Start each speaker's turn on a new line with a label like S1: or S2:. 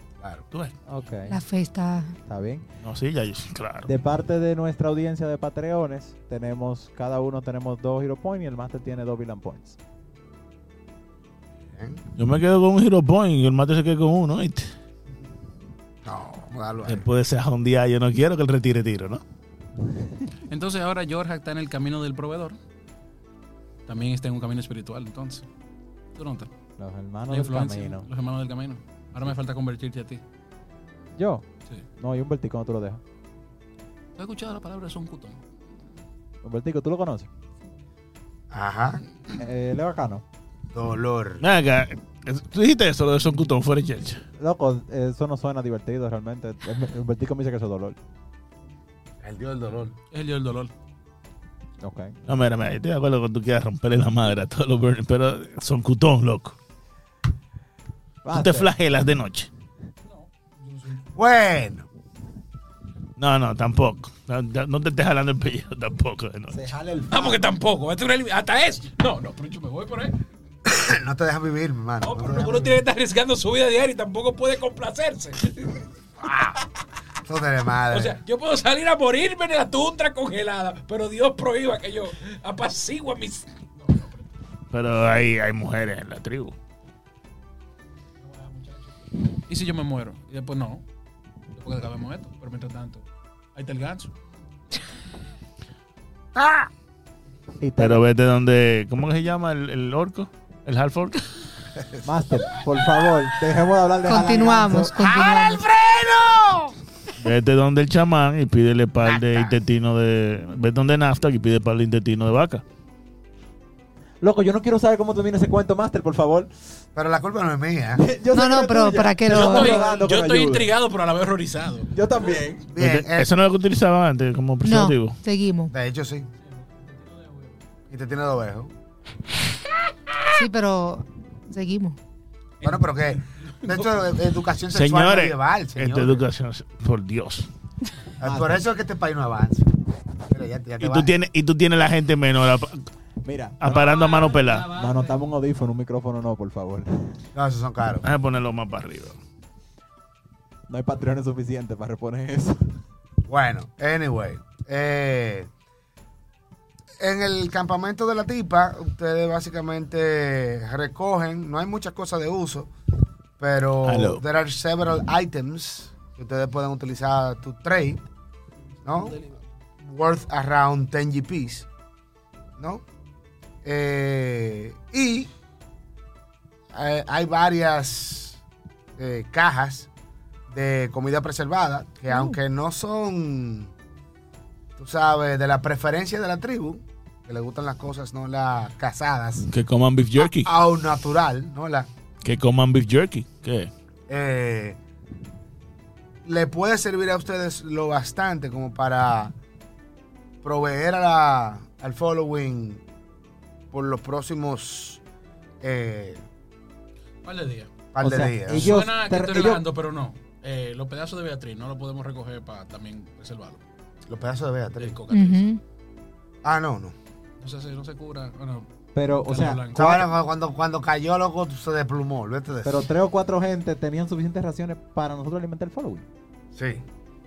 S1: claro.
S2: ¿Tú ves?
S3: Ok,
S4: La fe está.
S3: está bien.
S2: No, sí, ya yo, claro.
S3: De parte de nuestra audiencia de Patreones, tenemos, cada uno tenemos dos Hero Points y el Master tiene dos Villain Points.
S1: Bien.
S2: Yo me quedo con un Hero Point y el mate se queda con uno, ¿oíste?
S1: No, dalo ahí.
S2: Después de ese día yo no quiero que él retire tiro, ¿no?
S5: Entonces ahora George está en el camino del proveedor. También está en un camino espiritual, entonces. Tú no estás.
S3: Los
S5: La
S3: hermanos del
S5: influencia,
S3: camino.
S5: los hermanos del camino. Ahora me falta convertirte a ti.
S3: Yo,
S5: Sí.
S3: no, y un vertico no te lo dejo.
S5: ¿Tú has escuchado la palabra soncutón?
S3: Un vertico, ¿tú lo conoces?
S1: Ajá.
S3: Eh, Leo Cano.
S1: Dolor.
S2: Ven acá, eh, tú dijiste eso, lo de Son Cutón fuera de church.
S3: Loco, eso no suena divertido realmente. El vertico me dice que eso es dolor.
S1: El dios del dolor.
S5: Es el dios del dolor.
S3: Ok.
S2: No, mira, mira, yo estoy de acuerdo con tú quieras romperle la madre a todos los Bernie, pero Son Cutón, loco. Tú te
S3: Master.
S2: flagelas de noche.
S1: Bueno.
S2: No, no, tampoco. No, no te estés jalando el pellejo tampoco de noche.
S5: Vamos que tampoco. Esto es una li- Hasta es. No, no, pero yo me voy por ahí.
S1: No te dejan vivir, mi hermano.
S5: No,
S1: No te
S5: pero
S1: dejan
S5: uno
S1: vivir.
S5: tiene que estar arriesgando su vida diaria y tampoco puede complacerse.
S1: Eso de madre.
S5: O sea, yo puedo salir a morirme en la tundra congelada, pero Dios prohíba que yo apacigua mis. No, no, pero-
S2: Pero hay, hay mujeres en la tribu.
S5: ¿Y si yo me muero? Y después no. Después acabemos esto, pero mientras tanto, ahí está el ganso.
S3: Ah, Y te-
S2: Pero vete donde. ¿Cómo que se llama el, el orco? ¿El half orc?
S3: Master, por favor, dejemos de hablar de jalar
S4: Continuamos,
S3: ganso.
S4: continuamos.
S2: Vete donde el chamán y pídele par de intestino de. Vete donde Nafta y pide par de intestino de vaca.
S3: Loco, yo no quiero saber cómo termina ese cuento, Master, por favor.
S1: Pero la culpa no es mía.
S3: Yo sé
S4: No,
S3: que
S4: no,
S3: es
S4: pero
S3: tuya.
S4: ¿para qué
S3: Yo
S4: lo-
S3: estoy
S4: Yo
S3: rogando que me ayude.
S5: pero a la vez horrorizado.
S3: Yo también.
S1: Bien,
S2: Vete-
S1: eh,
S2: Eso no es lo que utilizaban antes como
S4: No,
S2: preservativo.
S4: seguimos.
S1: de hecho sí. Y te tiene de ovejo.
S4: Sí, pero seguimos.
S1: Bueno, pero qué. De hecho, eh, educación sexual
S2: Señores, este,
S1: medieval, señores.
S2: esta educación, por Dios.
S1: Ah, Por eso es que este país no avanza. Mira, ya, ya te
S2: Y tú,
S1: vas.
S2: tienes, y tú tienes la gente menor ap-
S3: Mira,
S2: aparando a mano pelada.
S3: nos anotamos un audífono, un micrófono no, por favor.
S1: No, esos son caros.
S2: Vamos a ponerlo más para arriba.
S3: No hay patrones suficientes para reponer eso.
S1: Bueno, anyway. eh, en el campamento de la tipa, ustedes básicamente recogen, no hay muchas cosas de uso, pero
S2: Aló.
S1: there are several items que ustedes pueden utilizar to trade, ¿no? Worth around 10 GPs, ¿no? Eh, y eh, hay varias eh, cajas de comida preservada
S3: Mm.
S1: que aunque no son, tú sabes, de la preferencia de la tribu, que le gustan las cosas no las casadas,
S2: Que coman beef jerky.
S1: au natural, no las
S2: Que coman beef jerky. ¿Qué?
S1: eh, le puede servir a ustedes lo bastante como para proveer a la- al following por los próximos eh,
S5: par de días.
S1: par
S3: O
S1: de
S3: sea,
S1: días.
S3: ellos- Dios,
S5: Suena
S3: te-
S5: que estoy
S3: ellos-
S5: relajando, pero no. Eh, los pedazos de Beatriz no los podemos recoger para también preservarlos.
S1: Los pedazos de
S5: El
S1: Beatriz.
S5: cocatriz.
S4: Ujú.
S1: Ah, no, no.
S5: No se hace- no se cura. Bueno,
S3: Pero, o
S5: Carlos
S3: sea,
S5: Blanco.
S3: cuatro-
S1: Ahora, cuando, cuando cayó, loco, se desplumó. olvídate de
S3: pero
S1: eso.
S3: tres o cuatro gente tenían suficientes raciones para nosotros alimentar el following.
S1: Sí.